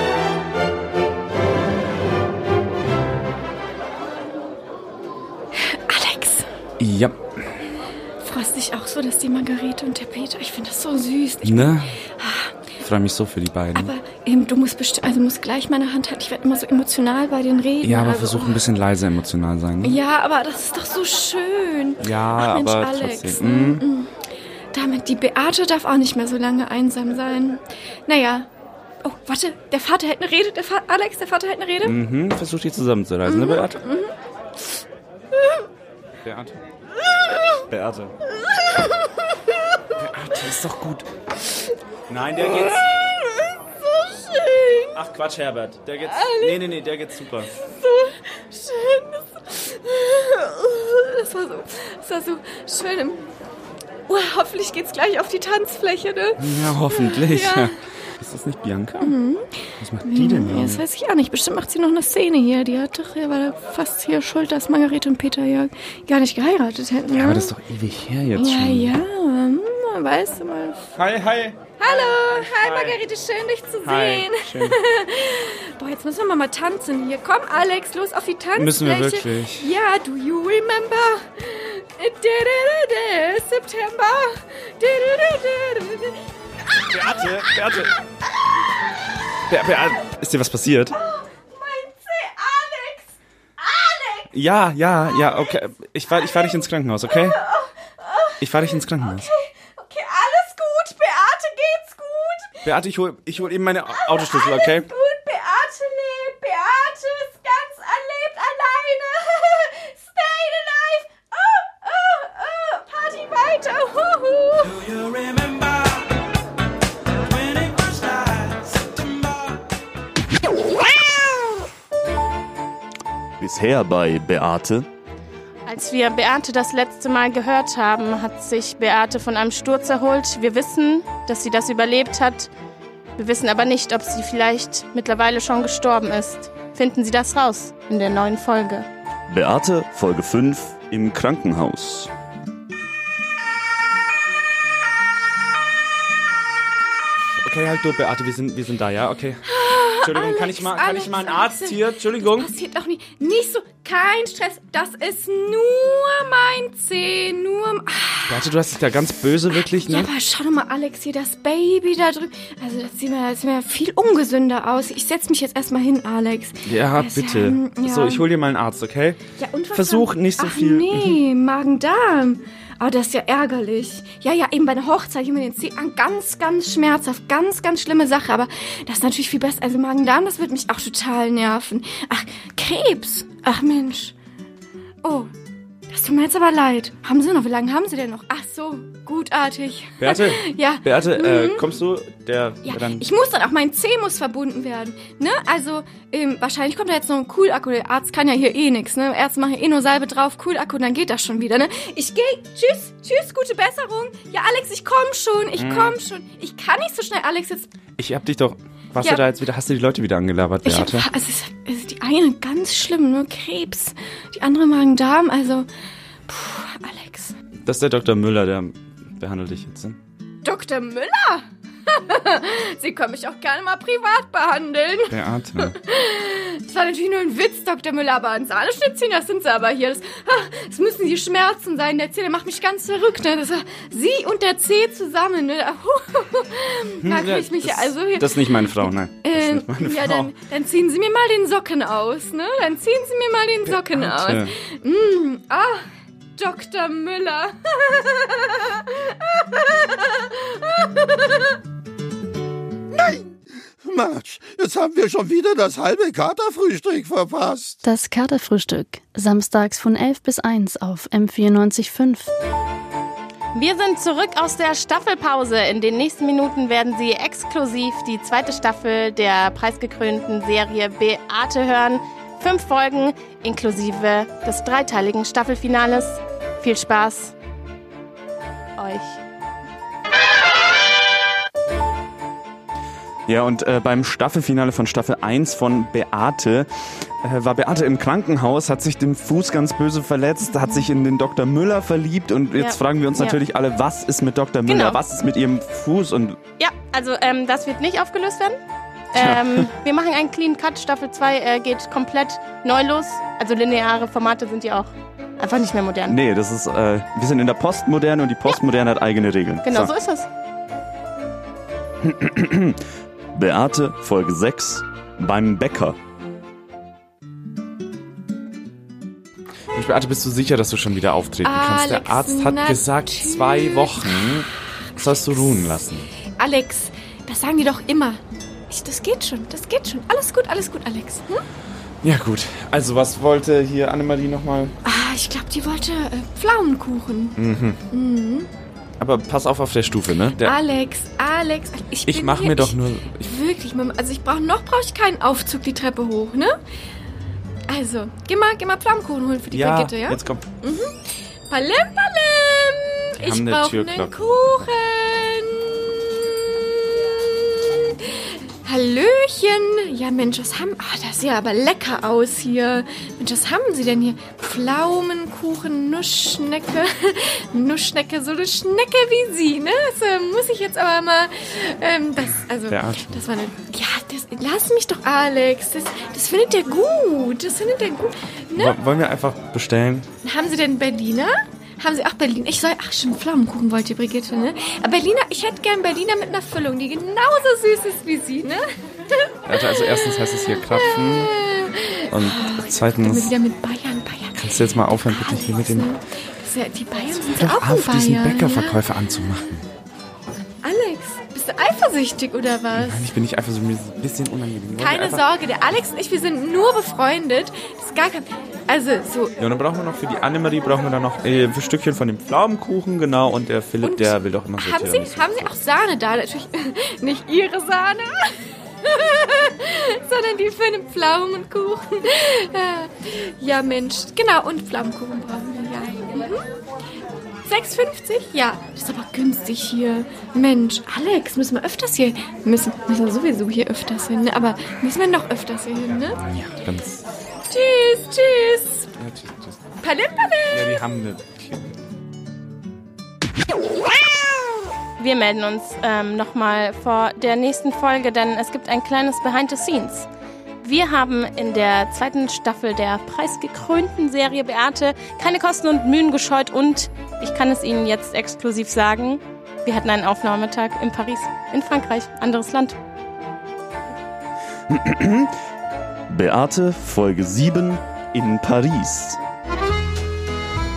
Alex, Ja, freust dich auch so, dass die Margarete und der Peter. Ich finde das so süß. Ich ne? Ah. Ich freue mich so für die beiden. Aber ähm, du musst besti- also musst gleich meine Hand halten. Ich werde immer so emotional bei den Reden. Ja, aber also, Mhm. versuch ein bisschen leise emotional sein. Ne? Ja, aber das ist doch so schön. Ja, Ach, Mensch, aber Alex, trotzdem. ne? Mhm. Damit die Beate darf auch nicht mehr so lange einsam sein. Naja. Oh, warte, der Vater hält eine Rede. Der Fa Alex, der Vater hält eine Rede. Mhm, versuch die zusammenzureißen, Mhm. ne, Beate? Beate. Beate. Beate, ist doch gut. Nein, der geht's. Ach Quatsch, Herbert. Der geht's. Nee, nee, nee, der geht's super. Das war so, das war so schön. im- Oh, hoffentlich geht's gleich auf die Tanzfläche, ne? Ja, hoffentlich. Ja. Mhm. Ist das nicht Bianca? Was macht die denn Ja, hier? das weiß ich auch nicht. Bestimmt macht sie noch eine Szene hier. Die hat doch, ja, war da fast hier schuld, dass Margarete und Peter ja gar nicht geheiratet hätten. Ja, ne? aber das ist doch ewig her jetzt ja, schon. ja, hm, weißt du mal. Hi, hi. Hallo, hi Margarete, schön dich zu Hi. sehen. Schön. Boah, jetzt müssen wir mal, mal tanzen hier. Komm, Alex, los auf die Tanzfläche. Müssen wir wirklich? Ja, do you remember? Äh, Da, da, da, da, September. Da, da, da, da, da, da. Beate, Beate. Be Beate. Ist dir was passiert? Oh, Mein Zeh, Alex! Alex! Ja, ja, ja, okay. Ich fahr, ich fahr dich ins Krankenhaus, okay? Ich fahr dich ins Krankenhaus. Oh, Okay, alles gut, Beate, geht's gut? Beate, ich hol, ich hol eben meine Autoschlüssel, okay? Alles gut, Beate lebt. Beate ist ganz erlebt alleine. Stay alive. Oh, oh, oh. Party weiter. Huhu. Bisher bei Beate. Als wir Beate das letzte Mal gehört haben, hat sich Beate von einem Sturz erholt. Wir wissen, dass sie das überlebt hat. Wir wissen aber nicht, ob sie vielleicht mittlerweile schon gestorben ist. Finden Sie das raus in der neuen Folge. Beate, Folge 5 im Krankenhaus. Okay, halt du, Beate, wir sind, wir sind da, ja, okay. Entschuldigung, kann ich mal, kann Alex, ich mal einen Alex, Arzt hier? Entschuldigung. Passiert auch nie. Nicht so. Kein Stress. Das ist nur mein Zeh. Nur. Ah, Beate, du hast dich da ganz böse wirklich, ja, ne? aber schau doch mal, Alex, hier das Baby da drüben. Also, das sieht mir, das sieht mir viel ungesünder aus. Ich setz mich jetzt erstmal hin, Alex. Ja, Das, bitte. ähm, ja. So, ich hol dir mal einen Arzt, okay? Ja, und was Versuch dann- nicht so Ach, viel. Mhm. Nee, Magen-Darm. Oh, das ist ja ärgerlich. Ja, ja, eben bei der Hochzeit hier mit den Zehen. an. Ganz, ganz schmerzhaft. Ganz, ganz schlimme Sache. Aber das ist natürlich viel besser. Also Magen-Darm, das wird mich auch total nerven. Ach, Krebs. Ach, Mensch. Oh, das tut mir jetzt aber leid. Haben Sie noch? Wie lange haben Sie denn noch? Ach so, gutartig. Beate, Ja. Mhm. Beate, äh, kommst du? Der, Ja, der dann. ich muss dann auch, mein C muss verbunden werden. Ne? Also, ähm, wahrscheinlich kommt da jetzt noch ein Cool-Akku. Der Arzt kann ja hier eh nix, ne? Ärzte machen ja eh nur Salbe drauf, Cool-Akku, dann geht das schon wieder, ne? Ich gehe, tschüss, tschüss, gute Besserung. Ja, Alex, ich komm schon, ich komm schon. Ich kann nicht so schnell, Alex, jetzt. Ich hab dich doch. Warst Ja. du da jetzt wieder? Hast du die Leute wieder angelabert, Ich Beate? hab, also, es- also, die eine ganz schlimm, ne? Krebs. Die andere Magen-Darm, also, puh, Alex. Das ist der Dr. Müller, der behandelt dich jetzt. Ne? Dr. Müller? Sie können mich auch gerne mal privat behandeln. Beate. Das war natürlich nur ein Witz, Dr. Müller, aber ein Sahneschnittchen, das sind sie aber hier. Das, ah, das müssen die Schmerzen sein. Der Zeh, der macht mich ganz verrückt. Ne? Das, war sie und der Zeh zusammen. Ne? Da krieg ich mich ja, also hier. Hm, Das ist nicht meine Frau, nein. das ist ähm, nicht meine Frau. ja, dann, dann ziehen Sie mir mal den Socken aus, ne? Dann ziehen Sie mir mal den Socken aus. Beate. Ah, Dr. Müller. Mensch, jetzt haben wir schon wieder das halbe Katerfrühstück verpasst. Das Katerfrühstück, samstags von 11 bis 1 auf M945. Wir sind zurück aus der Staffelpause. In den nächsten Minuten werden Sie exklusiv die zweite Staffel der preisgekrönten Serie Beate hören. Fünf Folgen inklusive des dreiteiligen Staffelfinales. Viel Spaß euch. Ja, und äh, beim Staffelfinale von Staffel 1 von Beate äh, war Beate im Krankenhaus, hat sich den Fuß ganz böse verletzt, hat sich in den Dr. Müller verliebt und jetzt Ja. fragen wir uns Ja. natürlich alle, was ist mit Dr. Müller? Genau. Was ist mit ihrem Fuß? Und Ja, also ähm, das wird nicht aufgelöst werden. Ähm, wir machen einen Clean Cut. Staffel 2 äh, geht komplett neu los. Also lineare Formate sind ja auch einfach nicht mehr modern. nee, das ist, äh, wir sind in der Postmoderne und die Postmoderne hat eigene Regeln. Genau, So. so ist das. Beate, Folge 6, beim Bäcker. Mensch, Beate, bist du sicher, dass du schon wieder auftreten kannst? Der Alex, Arzt hat gesagt, natürlich. zwei Wochen sollst du ruhen lassen. Alex, das sagen die doch immer. Ich, das geht schon, das geht schon. Alles gut, alles gut, Alex. Hm? Ja gut, also was wollte hier Annemarie nochmal? Ah, ich glaube, die wollte äh, Pflaumenkuchen. Aber pass auf auf der Stufe, ne? Ah, Der, Alex, Alex, ich, ich bin mach hier, mir doch ich, nur... Ich, Wirklich, Mama, also ich brauche noch brauche ich keinen Aufzug die Treppe hoch, ne? Also, geh mal, geh mal Pflaumenkuchen holen für die ja, Brigitte, ja? jetzt komm. Palim, palim! Wir Ich haben eine brauche einen Türglocke. Kuchen! Hallöchen. Ja, Mensch, was haben... Ah, das sieht ja aber lecker aus hier. Mensch, was haben Sie denn hier? Pflaumenkuchen, Nussschnecke. Nussschnecke, so eine Schnecke wie Sie, ne? Das äh, muss ich jetzt aber mal... Ähm, das, also, Der Arsch. das war eine... Ja, das, lass mich doch, Alex. Das, das findet der gut. Das findet der gut. Ne? Wo- Wollen wir einfach bestellen? Haben Sie denn Berliner? Haben Sie auch Berlin? Ich soll. Ach, schon Pflaumenkuchen wollt ihr, Brigitte, ne? Aber Berliner, ich hätte gern Berliner mit einer Füllung, die genauso süß ist wie sie, ne? Also, also erstens heißt es hier Krapfen und Immer zweitens wieder mit Bayern, Bayern. kannst du jetzt mal aufhören, bitte hier mit dem Ne? Das ist ja, die Bayern sind ja doch auch in auf, diesen Bayern. Ja? Bäckerverkäufer anzumachen. Alex, bist du eifersüchtig oder was? Nein, ich bin nicht einfach so mir ist es ein bisschen unangenehm. Wollen wir Keine einfach- Sorge, der Alex und ich, wir sind nur befreundet. Das ist gar kein. Also, so. Ja, und dann brauchen wir noch für die Annemarie brauchen wir dann noch äh, ein Stückchen von dem Pflaumenkuchen, genau. Und der Philipp, Und der will doch immer so Haben Sie, Tiramisu. haben Sie auch Sahne da? Natürlich nicht Ihre Sahne, sondern die für den Pflaumenkuchen. Äh, Ja, Mensch. Genau, und Pflaumenkuchen brauchen wir, ja. Mhm. 6,50? Ja, das ist aber günstig hier. Mensch, Alex, müssen wir öfters hier... Müssen, müssen wir sowieso hier öfters hin, ne? aber müssen wir noch öfters hier hin, ne? Ja, ganz. Tschüss, tschüss. Ja, tschüss, tschüss. Palim, palim. ja, die haben eine. Wir melden uns ähm, nochmal vor der nächsten Folge, denn es gibt ein kleines Behind the Scenes. Wir haben in der zweiten Staffel der preisgekrönten Serie Beate keine Kosten und Mühen gescheut und, ich kann es Ihnen jetzt exklusiv sagen, wir hatten einen Aufnahmetag in Paris, in Frankreich, anderes Land. Beate, Folge 7 in Paris.